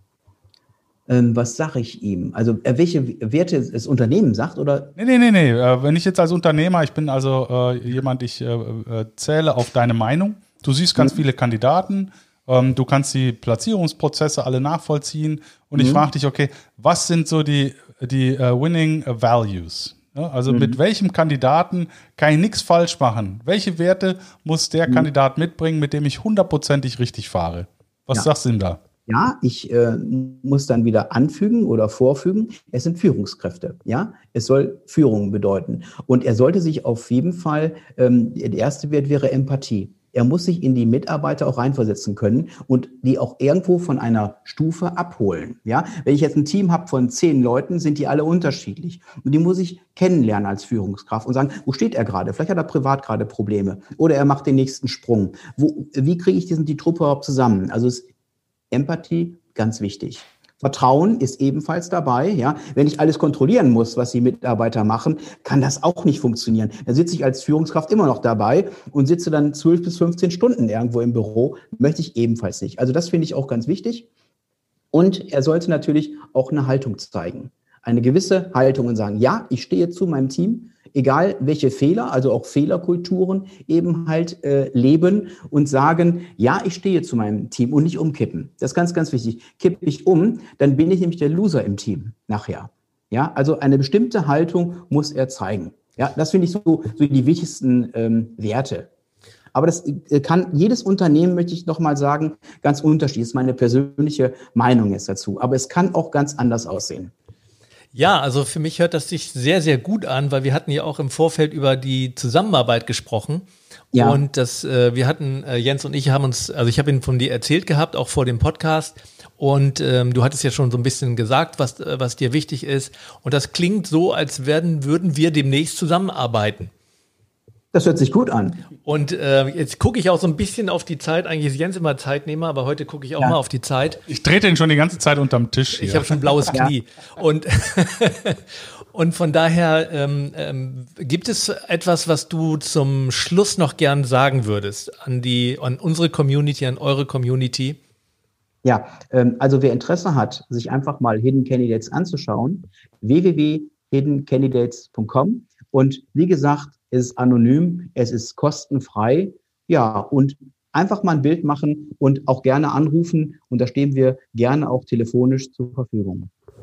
Ähm, was sage ich ihm? Also äh, welche Werte das Unternehmen sagt oder? Nee, nee, nee, nee. Äh, wenn ich jetzt als Unternehmer, ich bin also äh, jemand, ich äh, äh zähle auf deine Meinung. Du siehst ganz mhm. viele Kandidaten, ähm, du kannst die Platzierungsprozesse alle nachvollziehen und mhm. ich frage dich, okay, was sind so die die uh, Winning Values. Ja, also mhm. mit welchem Kandidaten kann ich nichts falsch machen? Welche Werte muss der mhm. Kandidat mitbringen, mit dem ich hundertprozentig richtig fahre? Was ja. sagst du denn da? Ja, ich äh, muss dann wieder anfügen oder vorfügen. Es sind Führungskräfte. Ja, es soll Führung bedeuten. Und er sollte sich auf jeden Fall, ähm, der erste Wert wäre Empathie. Er muss sich in die Mitarbeiter auch reinversetzen können und die auch irgendwo von einer Stufe abholen. Ja, wenn ich jetzt ein Team habe von zehn Leuten, sind die alle unterschiedlich und die muss ich kennenlernen als Führungskraft und sagen, wo steht er gerade? Vielleicht hat er privat gerade Probleme oder er macht den nächsten Sprung. Wo, wie kriege ich diesen, die Truppe überhaupt zusammen? Also ist Empathie ganz wichtig. Vertrauen ist ebenfalls dabei. Ja, wenn ich alles kontrollieren muss, was die Mitarbeiter machen, kann das auch nicht funktionieren. Da sitze ich als Führungskraft immer noch dabei und sitze dann zwölf bis 15 Stunden irgendwo im Büro. Möchte ich ebenfalls nicht. Also das finde ich auch ganz wichtig. Und er sollte natürlich auch eine Haltung zeigen. Eine gewisse Haltung und sagen, ja, ich stehe zu meinem Team egal welche Fehler, also auch Fehlerkulturen eben halt äh, leben und sagen, ja, ich stehe zu meinem Team und nicht umkippen. Das ist ganz, ganz wichtig. Kippe ich um, dann bin ich nämlich der Loser im Team nachher. Ja, also eine bestimmte Haltung muss er zeigen. Ja, das finde ich so, so die wichtigsten ähm, Werte. Aber das äh, kann jedes Unternehmen, möchte ich nochmal sagen, ganz unterschiedlich. Das ist meine persönliche Meinung jetzt dazu. Aber es kann auch ganz anders aussehen. Ja, also für mich hört das sich sehr, sehr gut an, weil wir hatten ja auch im Vorfeld über die Zusammenarbeit gesprochen. Ja. Und das, äh, wir hatten, äh, Jens und ich haben uns, also ich habe ihn von dir erzählt gehabt, auch vor dem Podcast. Und ähm, du hattest ja schon so ein bisschen gesagt, was, äh, was dir wichtig ist. Und das klingt so, als werden, würden wir demnächst zusammenarbeiten. Das hört sich gut an. Und äh, jetzt gucke ich auch so ein bisschen auf die Zeit. Eigentlich ist Jens immer Zeitnehmer, aber heute gucke ich auch ja. mal auf die Zeit. Ich trete ihn schon die ganze Zeit unterm Tisch. Hier. Ich habe schon blaues Knie. Ja. Und, und von daher ähm, ähm, gibt es etwas, was du zum Schluss noch gern sagen würdest an die, an unsere Community, an eure Community? Ja, ähm, also wer Interesse hat, sich einfach mal Hidden Candidates anzuschauen, www.hiddencandidates.com und wie gesagt, es ist anonym, es ist kostenfrei. Ja, und einfach mal ein Bild machen und auch gerne anrufen. Und da stehen wir gerne auch telefonisch zur Verfügung.